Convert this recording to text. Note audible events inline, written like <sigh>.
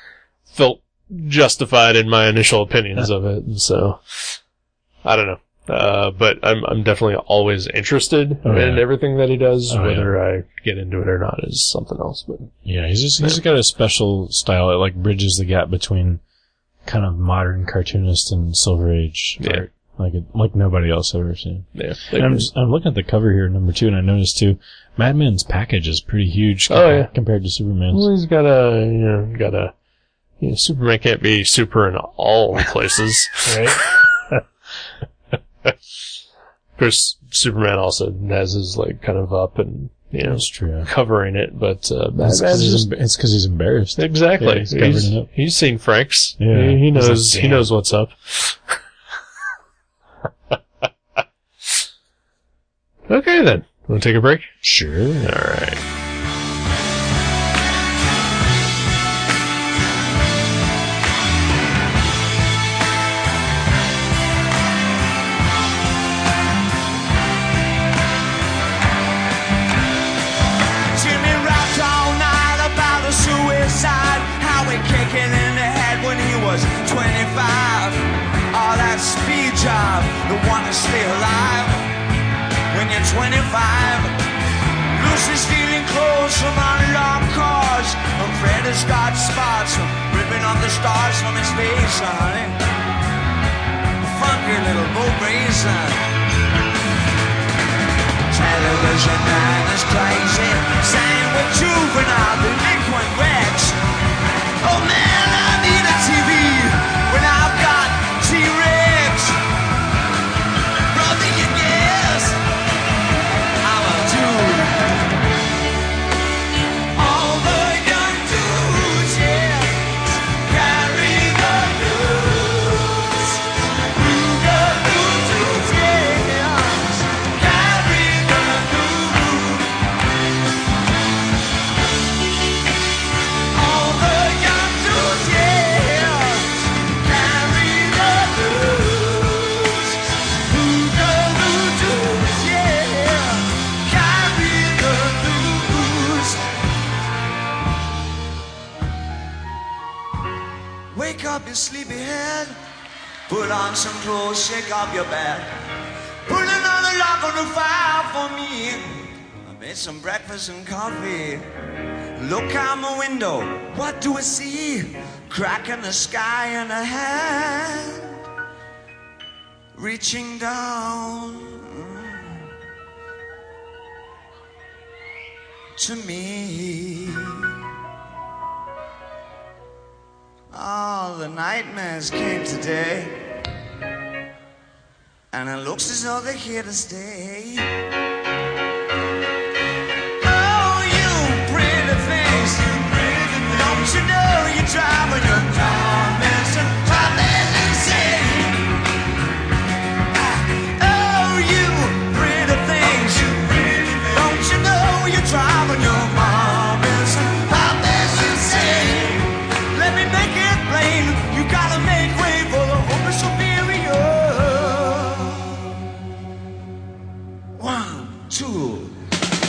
felt justified in my initial opinions of it, and so I don't know. Uh, but I'm I'm definitely always interested Oh, in yeah. everything that he does, Oh, yeah. whether I get into it or not is something else. But yeah, he's just, he's got a special style. It like bridges the gap between kind of modern cartoonist and Silver Age Yeah. art. Like, it, like nobody else I've ever seen. yeah, And I'm, just, I'm looking at the cover here, number two, and I noticed too, Madman's package is pretty huge Oh, compa- yeah. compared to Superman's. well, he's got a you know got a you know, Superman can't be super in all <laughs> places. Right? Of course, Superman also has his leg kind of up and you know That's true. covering it, but uh, Batman's It's because he's, just- emb- it's 'cause he's embarrassed. exactly yeah, he's covering he's, it up. he's seen Frank's. Yeah. He, he He's like, knows he "Damn." knows what's up. <laughs> okay, then. Want to take a break? Sure. All right. Jimmy rapped all night about the suicide, how it kicked him in the head when he was 25. All that speed job, the one to stay alive when you're 25. Lucy stealing clothes from unlocked cars, and Fred has got spots from ripping off the stars from his face, honey. funky little vibration. Television man is crazy, sang with juvenile delinquent wrecks. Oh man, I need a TV when I've got T-Rex. Brother, you guess I'm a dude. All the young dudes, yeah, carry the news. The new dudes, yeah, carry the news. All the young dudes, yeah, carry the news. The new dudes, yeah, carry the news. Wake up your sleepy head. Put on some clothes, shake off your bed. Put another log on the fire for me. I made some breakfast and coffee. Look out my window, what do I see? Crack in the sky and a hand reaching down to me. Oh, the nightmares came today. And it looks as though they're here to stay. Oh, you pretty face. Don't you know you're driving your torments and torment insane? Oh, you pretty things. Don't you know you're driving your torments and torments insane? Let me make it plain. You gotta make way for the hope is superior. One, two.